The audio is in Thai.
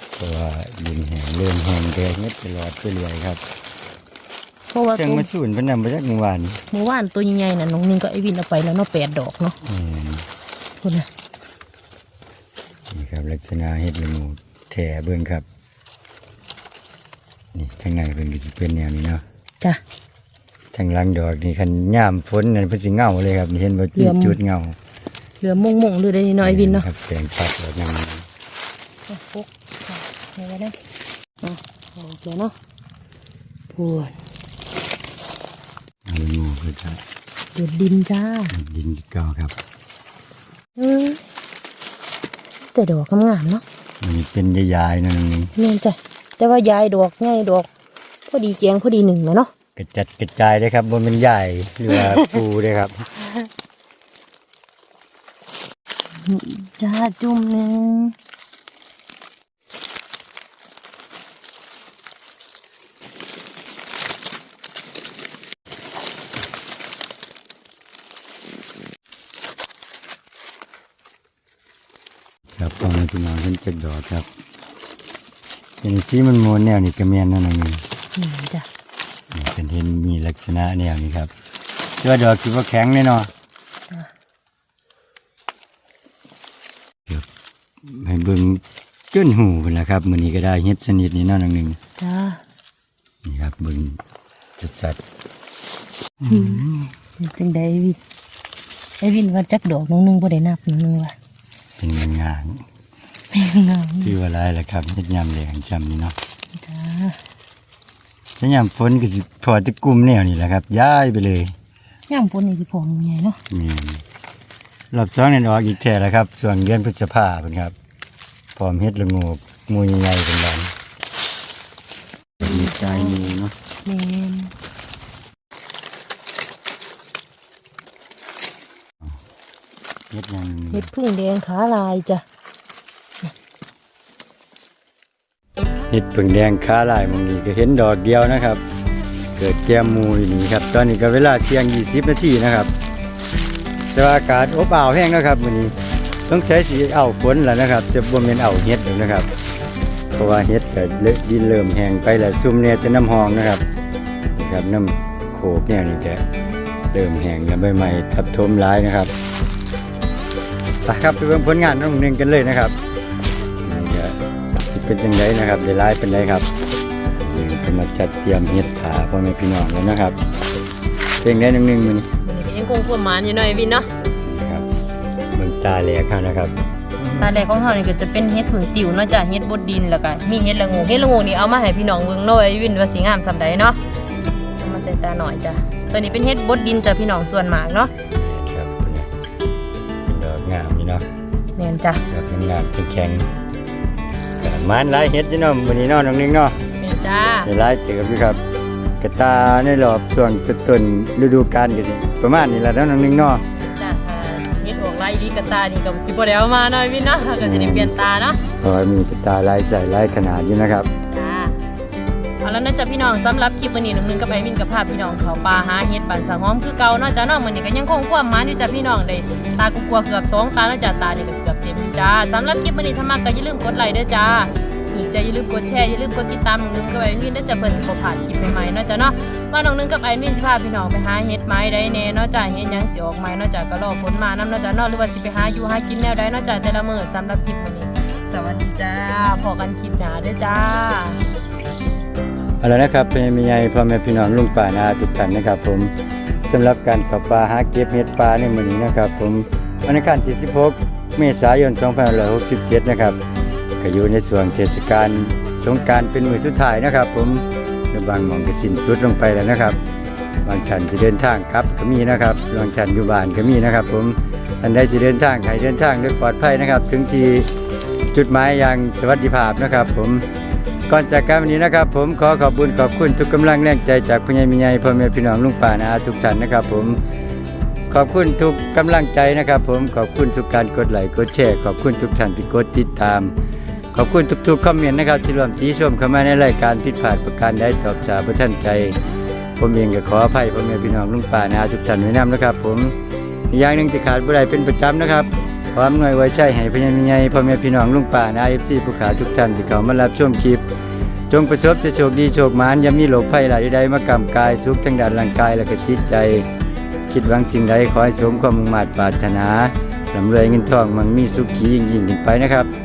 เพราะว่าดินแห้งเริ่มแห้งแดงเม็ดตลอดไปเรื่อยครับเพราะว่าจังตัวมาสูนเพิ่นนำมาจากเมื่อวานเมื่อวานตัวใหญ่ๆน่ะน้องนึงก็ไอ้วินเอาไปแล้วเนาะแปดดอกเนาะอืมคนน่ะนี่ครับลักษณะเฮ็ดละงู แถ่เบิ่งครับ นี่ทางในเพิ่นก็สิเป็นแนวนี้เนาะจ้ะทางหลังดอกนี่คันยามฝนนั่นเพิ่นสิเงาเลยครับนี่เห็นบ่เหลื่มีอมจุดเงาเหลือมงๆเลยได้น้อยวินเนาะครับแปลงปัดแล้วนำเอาปุ๊กค่ะนี่ไว้ได้อะโอเคเนาะปวดเอางูเพิ่นครับเดือดดินจ้าดินเก่าครับเออแต่ดอกงามๆเนาะมั นนี่เป็นยายๆนั่นนึงเมียนจ้ะแต่ว่ายายดอกง่ายดอก พอดีแกงพอดีหนึ่งแล้วเนาะกระจัดกระจายเลยครับบนเป็นใหญ่หรือว่าปูเลยครับจ้าจุ่มหนึ่ง ครับตอนนี้พี่น้อง เพิ่นจักดอกครับอย่างสีมันโมนแนวนี่กระเมียนนั่นนึงนี่จ้ะนี่เป็นเห็นมีลักษณะแนวนี้ครับเชื่อดอกคือว่าแข็งแน่นอนจ้ะครับให้เบิ่งจนหูพุ่นล่ะครับมื้อนี้ก็ได้เฮ็ดสนิทนี่เนั่นนึงจ้านี่ครับเบิ่งชัดเป็นจังไดไอ้วินไอ้วินว่าจักดอกน้องหนึงบ่ได้นับน้องหนึงว่าๆเป็นงานงาน แม่งามที่ว่าร้ายแหละครับเฮ็ดยามแดงจำนี่เนาะจ้าถ้ายามฝนก็สิพอแตะกลุ่มแนวนี่แหละครับ ย้ายไปเลยย่ามปนนี่สิพองไงเนาะนี่รอบสองนี่ออกอีกแท่แล้วครับ ส่วนเดือนพฤษภาเป็นครับพร้อมเฮ็ดละโงกหมูใหญ่ๆเป็นดันมีใจมีเนาะแม่นเฮ็ดหยังเห็ดพึ่งแดงขาลายจ้ะ เฮ็ดเพิ่งแดงขาลายมองนี้ก็เห็นดอกเดียวนะครับ เกิดแก้มมูอยู่นี่ครับ ตอนนี้ก็เวลาเที่ยง20นาทีนะครับ แต่ว่าอากาศอบอ้าวแห้งนะครับมื้อนี้ต้องใช้สีเอาฝนแล้วนะครับ จะบ่แม่นเอาเฮ็ดแล้วนะครับ เพราะว่าเฮ็ดก็เลอะดินเริ่มแห้งไปแล้วซุ่มเนี่ยจะน้ำหองนะครับนี่ครับน้ำโขกเนี่ยนี่จะเริ่มแห้งแล้วใบไม้ทับถมหลายนะครับไปครับไปเบิ่งผลงานน้องหนึ่งกันเลยนะครับ เป็นจังไดนะครับได้หลายเป็นไรครับนี่ก็มาจัดเตรียมเฮ็ดถาพ่อแม่พี่น้องแล้วนะครับเป็นได้น้องหนึ่งมื้อนี้วันนี้ก็ยังคงความหมานอยู่หน่อยวินเนาะครับเบิ่งตาแหลกเขานะครับตาแรกของเขานี่ก็จะเป็นเห็ดผึ่งติ๋วเนาะจ้ะเห็ดบดดินแล้วก็มีเห็ดละโงูเห็ดละโงูนี่เอามาให้พี่น้องเบิ่งเนาะไอ้วินว่าสิงามสำใดเนาะเอามาใส่ตาหน่อยจ้ะตัวนี้เป็นเห็ดบดดินจ้ะพี่น้องส่วนมากเนาะครับเนี่ยเป็นดอกงามนี่เนาะแม่นจ้ะดอกงามๆแข็งๆแต่ มันหลายเฮ็ดอยู่เนาะมื้อนี้เนาะน้องหนึงเนาะแม่นจ้าได้หลายเติบอยู่ครับกระตาในรอบช่วงต้นๆฤดูกาลก็สิประมาณนี้แหละเนาะน้องหนึงเนาะจ้ะอ่าเห็ดออกลายดีกับตานี่ก็สิบ่ได้เอามาเนาะไอ้วินเนาะก็จะได้เปลี่ยนตาเนาะเพราะว่ามีกระตาหลายใส่หลายขนาดอยู่นะครับจ้า เอาแล้วนะจ๊ะพี่น้องสำหรับคลิปวันนี้หนึ่งหนึงกับไอวินกับภาพพี่น้องเขาปลาหาเห็ดบันสังหอมคือเก่าเนาะจ้าเนาะมื้อนี้ก็ยังคงความมันอยู่จ้ะพี่น้องได้ตากูกลัวเกือบสองตาแล้วจ้ะตานี่ก็เกือบเต็มจ้าสำหรับคลิปวันนี้ถ้ามักก็อย่าลืมกดไลค์ด้อจ้าถูกใจอย่าลืมกดแชร์อย่าลืมกดติดตามหนึ่งหนึงกับไอวินเด้จ้ะเพื่อสิบ่าดคลิปใหม่ๆเนาะจ้าเนาะว่าน้องนึงกับไอวินสิพาพี่น้องไปหาเห็ดไม้ได้แน่เนาะจ้าเห็ดหยังสิออกใหม่เนาะจ้าก็รอผลมานํเนาะจ้าเนาะหรือว่าสิไปหาอยู่หากินแนวใดเนาะจ้าแต่ละมื้อสำหรับคลิปวันนี้ สวัสดีจ้าพอกันคลิปหน้าเด้อจ้า เอาละนะครับเป็นมีใหญ่พ่อแม่พี่น้องลุงป่านาทุกท่านนะครับ ผมสำหรับการขับปลาหาเก็บเห็ดปลาในมื้อนี้นะครับ ผมวันอังคารที่16เมษายน2567นะครับก็อยู่ในช่วงเทศกาลสงการเป็นมือสุดท้ายนะครับ ผมในบางหม่องก็สิ้นสุดลงไปแล้วนะครับ บางท่านจะเดินทางกลับก็มีนะครับบางท่านอยู่บ้านก็มีนะครับ ผมท่านใดจะเดินทางให้เดินทางด้วยปลอดภัยนะครับ ถึงที่จุดหมายอย่างสวัสดิภาพนะครับ ผม ก่อนจากการวันนี้นะครับ ผมขอขอบคุณขอบคุณทุกกำลังแรงใจจากพ่อใหญ่ม่ใหญ่พ่อแม่พี่น้องลุงป่านะอาทุกท่านนะครับ ผมขอบคุณทุกกำลังใจนะครับ ผมขอบคุณทุกการกดไลค์กดแชร์ขอบคุณทุกท่านที่กดติดตาม ขอบคุณทุกๆคอมเมนต์นะครับที่ร่วมชี้ชมเข้ามาในรายการผิดพลาดประการใดตอบสาประท่านใจ ผมเองก็ขออภัยพ่อแม่พี่น้องลุงป่านาทุกท่านไว้นำนะครับ ผมอีกอย่างหนึ่งจะขาดบ่ได้เป็นประจำนะครับ ความหน่วยไว้ใช้ให้พญามิใหญ่พ่อแม่พี่น้องลุงป่านาเอฟซีผู้ขาทุกท่านที่เขามารับชมคลิป จงประสบจะโชคดีโชคมานอย่ามีโรคภัยหลายใดมากำกายสุขทั้งด้านร่างกายและก็จิตใจ คิดหวังสิ่งใดขอให้สมความมุ่งมั่นปรารถนาลำรวยเงินทองมั่งมีสุขียิ่งยิ่งขึ้นไปนะครับ